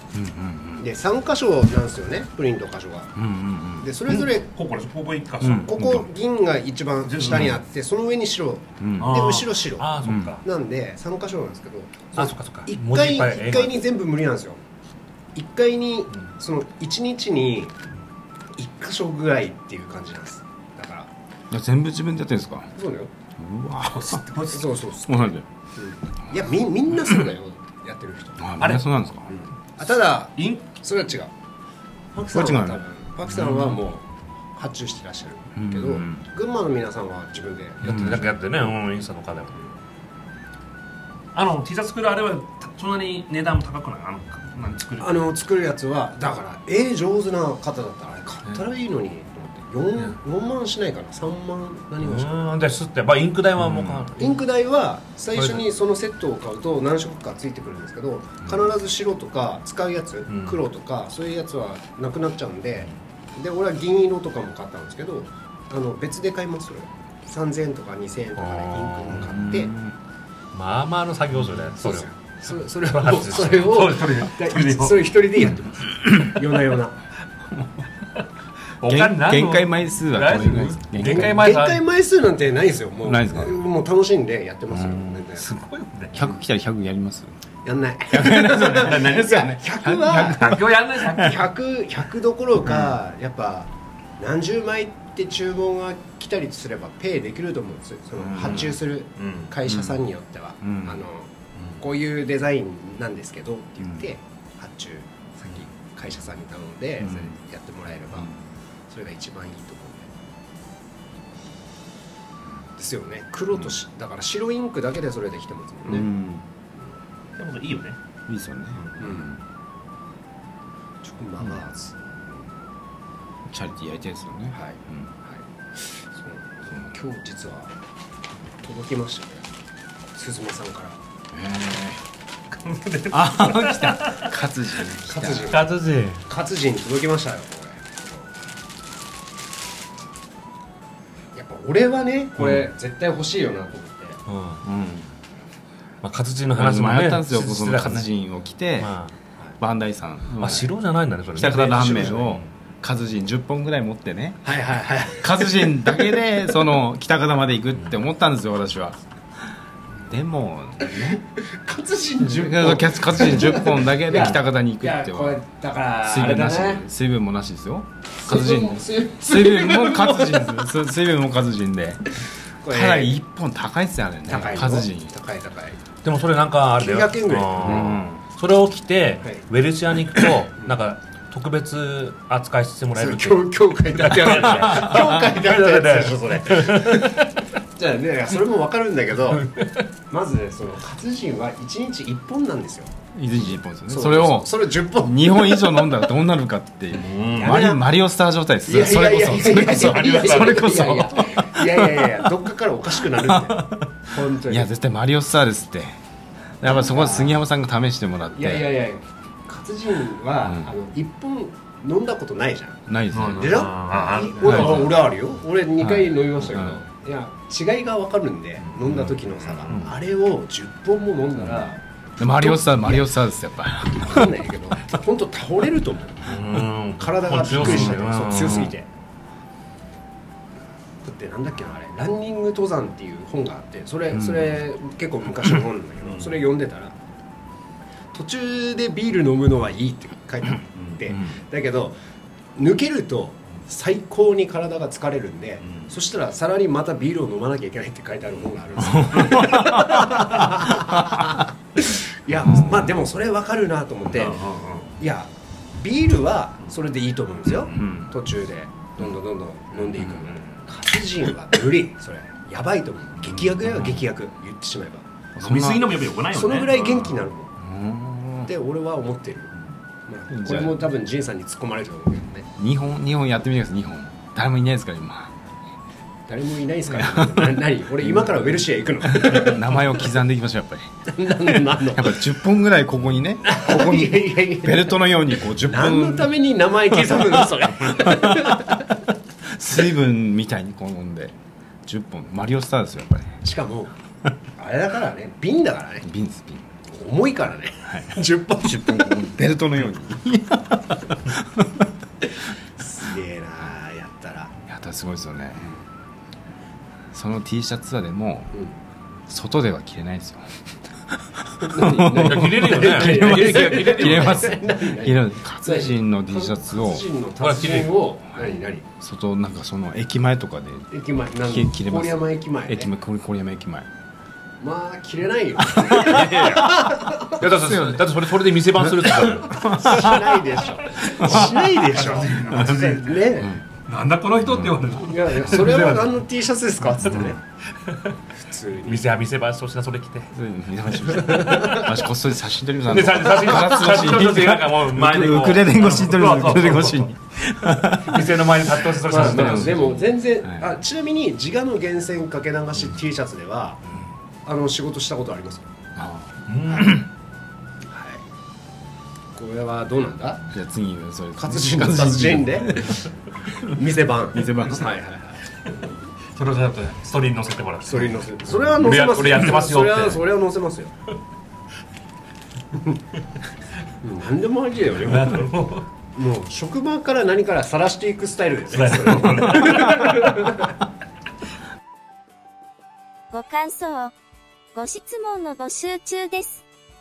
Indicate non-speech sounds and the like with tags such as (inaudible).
うんうんで3箇所なんですよねプリント箇所がうんうんでそれぞれここでしょここ一箇うんここ銀が一番下にあってその上に白うんうんあーで後ろ白ああそっか、なんで3箇所なんですけどあそっかそっか1文字い回っぱい絵一が回に全部無理なんですよ1回にんその1日に1箇所ぐらいっていう感じなんですだからいや全部自分でやってるんですかそうだようわそうそうそうそうなんでいやみみんなそうだよやってる人ああみれんなそうなんですかあただインそれは違うパクさんはこれ違う多の分パクさんはもう発注してらっしゃるけど、うんうん群馬の皆さんは自分でやってやるってなんかやってね、うん、インスタとかでもあの T シャツ作るあれはたそんなに値段も高くないあの何作るあの作るやつはだから絵上手な方だったらあれ買ったらいいのにと思って 4, 4万しないかな3万何うもしないーんで吸ってやっぱインク代はもうかインク代は最初にそのセットを買うと何色かついてくるんですけど必ず白とか使うやつん黒とかそういうやつはなくなっちゃうんでで俺は銀色とかも買ったんですけどあの別で買いますそれ3000円とか2000円とかでインクも買ってまあまあの作業所でそれをそれそれをそうですそれそをうですそれでだそれでそれ一人でやってます夜な夜なお限金何の限界枚数は大丈こ夫れぐらいです限界限枚数あ界枚数なんてないですよもうないですかもう楽しんでやってますようん全然すごいよね100来たら100やりますやんない何ですよね100は作業やんないさっき100 100どころかやっぱ何十枚って注文が来たりすればペイできると思うんですよそのうん発注するうん会社さんによっては、うんあのこういうデザインなんですけどって言って発注先会社さんに頼んでうんそれやってもらえればそれが一番いいと思うんでですよね黒としだから白インクだけでそれできてますもうんね、んでもいいよねいいですよねうん、ちょっとまあまあです、チャリティーやりたいですよはいねうんはい、そう今日実は届きましたね鈴間さんからああ来た勝地来た勝地活字勝地に届きましたよこれやっぱ俺はねこれ絶対欲しいよなと思って、うんまうんあ活字の話話もね迷ったんですよしそてのたから勝ね人を着てまバンダイさんああ白じゃないんだねそれね北方ラーメンを勝人10本ぐらい持ってねはいはいはい勝人だけでその北方まで行くって思ったんですよ私はでも勝地に勝10本人10本だけで北方に行いくっやてこれだから水あれ分なだしね水分もなしですよ勝水人分水分水分も勝人です水分も勝人でこれただ1本高いっすよね高いよ勝人高い高いでもそれなんかあれだよ900円ぐらいうんそれを着て、はいウェルシアに行くとなんか特別扱いしてもらえるっていう教教会だってあるやつね教会だってあるやつでしょそれじゃあねそれも分かるんだけどまずその活人は一日一本なんですよ伊豆に1本ですよねそれをそれ10本2本以上飲んだらどうなるかっていうマリマリオスター状態ですいやいそやれいこやそいやそれこそいやいやいやそれこそいやいやいやいやいやどっかからおかしくなるんだよ本当にいや絶対マリオスターですってやっぱそこは杉山さんが試してもらっいやいやていや活人は、うんあの一本飲んだことないじゃんないですねうんでしょああ俺あはる俺はあるよ俺2回飲みましたけど、、はいや違いが分かるんで飲んだ時の差が、あれを10本も飲んだらでマリオスターマリオスターですやっぱ分かんないけど (laughs) 本当倒れると思ううん体がびっくりしてうんそう強すぎてだってなんだっけなあれ「ランニング登山」っていう本があってそれんそれ結構昔の本なんだけどそれ読んでたら途中でビール飲むのはいいって書いてあってだけど抜けると最高に体が疲れるんで、そしたらさらにまたビールを飲まなきゃいけないって書いてある本があるんですよいやまあでもそれ分かるなと思って、いやビールはそれでいいと思うんですよ、ん途中でどんどんどんどん飲んでいく、活人は無理それやばいと思う劇薬だよ激薬言ってしまえば、飲みすぎのもやっぱよくないよねそのぐらい元気になるもんうんって俺は思ってる、まあ、こじゃれあも多分仁さんに突っ込まれると思うけどね2本2本やってみてください2本誰もいないですから今誰もいないです (laughs) から、な何俺今からウェルシア行くの名前を刻んでいきましょうやっぱり何の何のやっぱ10本ぐらいここにねここ (laughs) にいやいやいやベルトのようにこう (laughs) 10何のた本めに名前刻むのそれ (laughs) 水分みたいにこう飲んで10本マリオスターですよやっぱりしかもあれだからね瓶だからね瓶です瓶お重いからね、10本10本 (laughs) こうベルトのようにすげえなやったら、やったらすごいですよねその T シャツはでもうん外では着れないですよいや切れるよね (laughs) 切れます切れるよ着れます着 (laughs) 何れる活人の T シャツを活人の達人を何何外なんかその駅前とかで駅前なん切切れます郡山駅前ね、駅前郡郡山駅前まあ切れないよいやだってだってそれそれで店番するって言ったのよしないでしょしないでしょね (laughs) なんだこの人って言われるいやいやそれは何の T シャツですかっつってね普通に店は店番粗品それ着て私こっそり写真撮りますで写真写真ガラス越しに写真撮ってなんかもう前にこうウクレレ越しに撮りますそウうそクうレレ越しに店の前に立ってそれ写まあ真ま撮るあのでも全然、はいあちなみに自我の源泉かけ流し T シャツでは、あの仕事したことありますあこれはどうなんだじゃあ次それ活人の達人で店番店番はいはいはいそれをちょっとストーリーに載せてもらってそれに載せそれは載せます俺や俺やってますよっそてれはそれは載せます (laughs) ようん何でもありだよねなんだろうもう職場から何から晒していくスタイルですねご感想、ご質問の募集中です。